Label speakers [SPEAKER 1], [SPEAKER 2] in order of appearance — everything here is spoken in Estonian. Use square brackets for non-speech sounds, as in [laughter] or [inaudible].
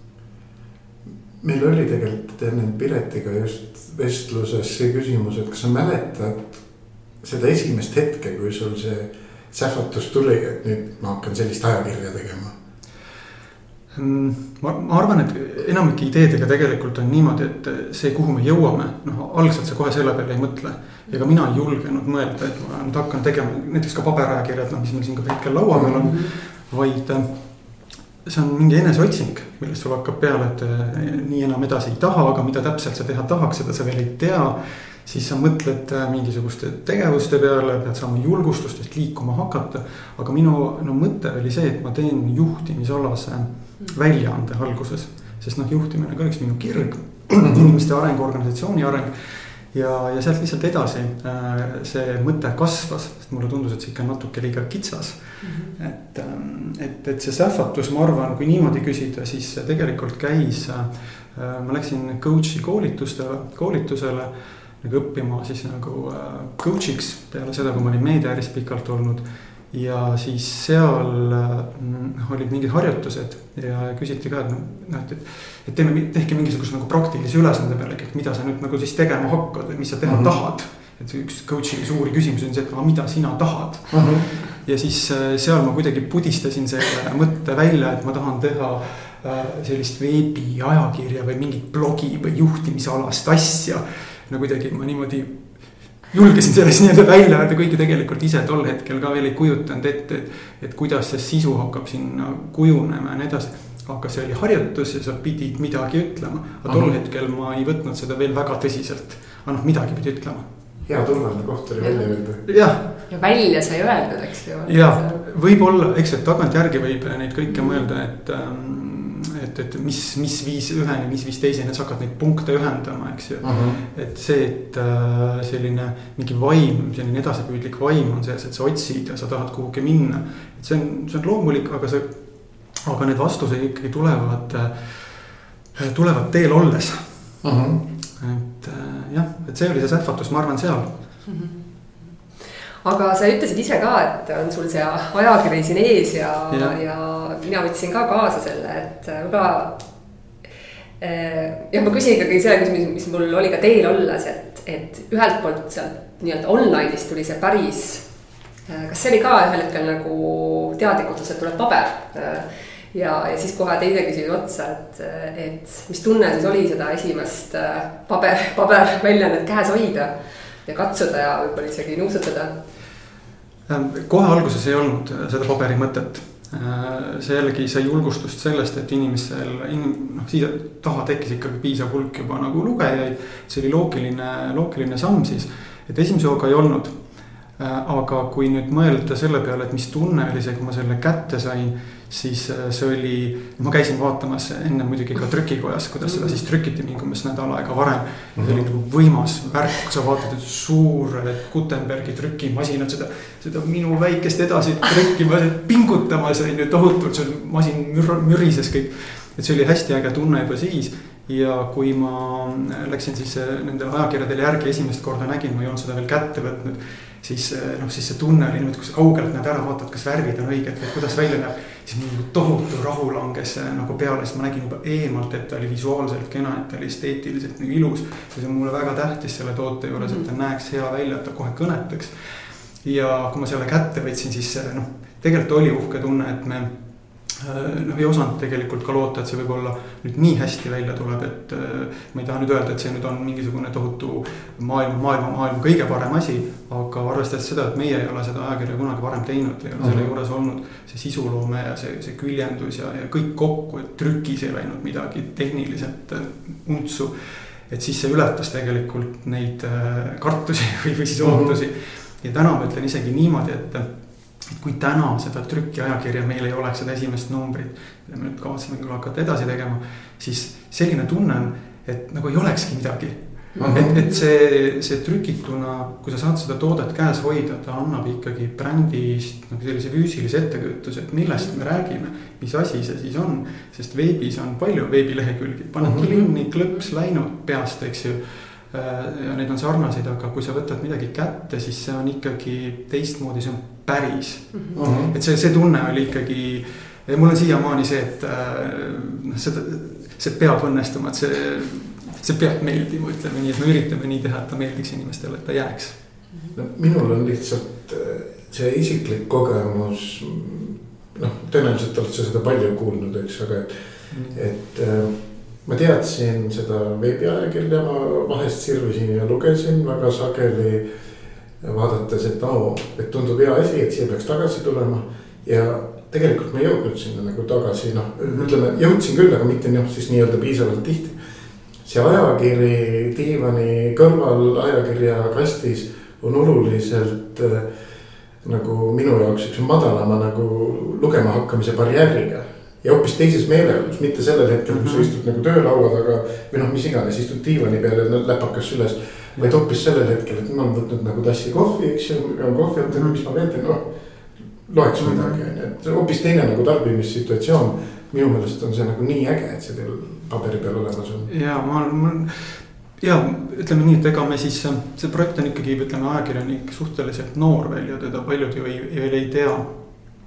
[SPEAKER 1] meil oli tegelikult enne Piretiga just vestluses see küsimus, et kas sa mäletad seda esimest hetke, kui sul see sähvatus tuli, et nüüd ma hakkan sellist ajakirja tegema?
[SPEAKER 2] Mm, ma, ma arvan, et enamike ideedega tegelikult on niimoodi, et see, kuhu me jõuame, noh, algselt sa kohe selle peale ei mõtle. ega mina ei julgenud mõelda, et ma nüüd hakkan tegema näiteks ka paberajakirjad, noh, mis meil siin ka hetkel laua peal on, vaid see on mingi eneseotsing, millest sul hakkab peale, et eh, nii enam edasi ei taha, aga mida täpselt sa teha tahaks, seda sa veel ei tea. siis sa mõtled eh, mingisuguste tegevuste peale, pead saama julgustust, et liikuma hakata. aga minu no mõte oli see, et ma teen juhtimisalase väljaande alguses. sest noh, juhtimine on ka üks minu kirg, inimeste areng, organisatsiooni areng ja, ja sealt lihtsalt edasi äh, see mõte kasvas, sest mulle tundus, et see ikka on natuke liiga kitsas mm. -hmm. et, ähm, et, et see sähvatus, ma arvan, kui niimoodi küsida, siis tegelikult käis. Äh, ma läksin coach'i koolitustele, koolitusele nagu õppima siis nagu äh, coach'iks peale seda, kui ma olin meediaäris pikalt olnud ja siis seal äh, olid mingid harjutused ja küsiti ka, et noh, et, et. et teeme, tehke mingisuguse nagu praktilise ülesande peale, et mida sa nüüd nagu siis tegema hakkad või mis sa teha mm -hmm. tahad. et üks coach'i suuri küsimusi on see, et aga mida sina tahad mm. -hmm. ja siis äh, seal ma kuidagi pudistasin selle mõtte välja, et ma tahan teha äh, sellist veebiajakirja või mingit blogi või juhtimisalast asja. no kuidagi ma niimoodi julgesin sellest nii-öelda välja öelda, kuigi tegelikult ise tol hetkel ka veel ei kujutanud ette, et. et kuidas see sisu hakkab sinna kujunema ja nii edasi. aga see oli harjutus ja sa pidid midagi ütlema, aga tol Aha. hetkel ma ei võtnud seda veel väga tõsiselt. aga noh, midagi pidi ütlema.
[SPEAKER 1] hea turvaline koht oli välja öelda.
[SPEAKER 2] jah.
[SPEAKER 3] ja välja sai öeldud, eks ju.
[SPEAKER 2] jah, võib-olla, eks, et tagantjärgi võib neid kõike mõelda, et ähm, et, et mis, mis viis üheni, mis viis teiseni, et sa hakkad neid punkte ühendama, eks ju uh. -huh. et see, et äh, selline mingi vaim, selline edasipüüdlik vaim on sees, et sa otsid ja sa tahad kuhugi minna. et see on, see on loomulik, aga see aga need vastused ikkagi tulevad, tulevad teel olles uh.
[SPEAKER 1] Mhm.
[SPEAKER 2] -huh. et jah, et see oli see sähvatus, ma arvan, seal mm. -hmm
[SPEAKER 3] aga sa ütlesid ise ka, et on sul see ajakiri siin ees ja, ja., ja mina võtsin ka kaasa selle, et võib-olla. jah, ma küsin ikkagi selle küsimuse, mis mul oli ka teel olles, et, et ühelt poolt sealt nii-öelda online'ist tuli see päris. kas see oli ka ühel hetkel nagu teadlik otsus, et tuleb paber? ja, ja siis kohe teise küsimuse otsa, et, et mis tunne siis oli seda esimest paber, paberväljaannet käes hoida ja katsuda ja võib-olla isegi nuusutada
[SPEAKER 2] kohe alguses ei olnud äh, seda paberi mõtet. Äh, see jällegi sai julgustust sellest, et inimesel, inim-, noh siia taha tekkis ikkagi piisav hulk juba nagu lugejaid. see oli loogiline, loogiline samm siis, et esimese hooga ei olnud. Äh, aga kui nüüd mõelda selle peale, et mis tunne oli see, kui ma selle kätte sain siis äh, see oli, ma käisin vaatamas enne muidugi ka trükikojas, kuidas seda siis trükiti mingi umbes nädal aega varem. see oli nagu võimas värk, sa vaatad, et suured Gutenbergi trükimasinad seda, seda minu väikest edasi trükkimas, pingutamas on ju tohutult, see masin mür, mürises kõik. et see oli hästi äge tunne juba siis ja kui ma läksin siis äh, nendele ajakirjadele järgi esimest korda nägin, ma ei olnud seda veel kätte võtnud siis eh, noh, siis see tunne oli niimoodi, kui sa kaugelt näed ära, vaatad, kas värvid on õiged või kuidas välja näeb. Siis mul tohutu rahu langes eh, nagu peale, sest ma nägin juba eemalt, et ta oli visuaalselt kena, et ta oli esteetiliselt nagu ilus. see on mulle väga tähtis selle toote juures, et ta mhm. näeks hea välja, et ta kohe kõnetaks. ja kui ma selle kätte võtsin, siis noh, tegelikult oli uhke tunne, et me Äh, noh, ei osanud tegelikult ka loota, et see võib-olla nüüd nii hästi välja tuleb, et äh, ma ei taha nüüd öelda, et see nüüd on mingisugune tohutu maailma, maailma, maailma kõige parem asi. aga arvestades seda, et meie ei ole seda ajakirja kunagi varem teinud, ei ole selle mhm. juures olnud. see sisuloome ja see, see küljendus ja, ja kõik kokku, et trükis ei läinud midagi tehniliselt äh, untsu. et siis see ületas tegelikult neid kartusi [laughs] või, või siis ootusi. ja täna ma ütlen isegi niimoodi, et kui täna seda trükiajakirja meil ei oleks, seda esimest numbrit, mida me nüüd kavatseme küll hakata edasi tegema, siis selline tunne on, et nagu ei olekski midagi et, et see, see trükituna, kui sa saad seda toodet käes hoida, ta annab ikkagi brändist nagu sellise füüsilise ettekujutuse, et millest me räägime. mis asi see siis on, sest veebis on palju veebilehekülgi, paned uh -huh. kinni, klõps läinud peast, eks ju Äh, ja neid on sarnaseid, aga kui sa võtad midagi kätte, siis see on ikkagi teistmoodi, see on päris mm. -hmm. et see, see tunne oli ikkagi, mul on siiamaani see, et noh, seda, see peab õnnestuma, et see, see peab meeldima, ütleme nii, et me üritame nii teha, et ta meeldiks inimestele, et ta jääks.
[SPEAKER 1] no minul on lihtsalt äh, see isiklik kogemus, noh, tõenäoliselt oled sa seda palju kuulnud, eks, aga et mm, -hmm. et ma teadsin seda veebiajakirja, ma vahest sirvisin ja lugesin väga sageli. Vaadates, et oo, et tundub hea asi, et siia peaks tagasi tulema ja tegelikult ma ei jõudnud sinna nagu tagasi, noh ütleme jõudsin küll, aga mitte noh, siis nii-öelda piisavalt tihti. see ajakiri diivani kõrval ajakirja kastis on oluliselt äh, nagu minu jaoks siukse madalama nagu lugema hakkamise barjääriga ja hoopis teises meeleolus, mitte sellel hetkel, kui sa mhm. istud nagu töölaua taga või noh, mis iganes, istud diivani peal ja läpakas süles. Vaid hoopis sellel hetkel, et ma olen võtnud nagu tassi kohvi, eks ju, pean kohvi anda, mis ma veel teen, noh. loeks midagi, on ju, et hoopis teine nagu tarbimissituatsioon. minu meelest on see nagu nii äge, et see teil paberi peal olemas on.
[SPEAKER 2] ja ma, mul ja ütleme nii, et ega me siis, see projekt on ikkagi, ütleme ajakirjanik suhteliselt noor veel ja teda paljud ju ei, veel ei tea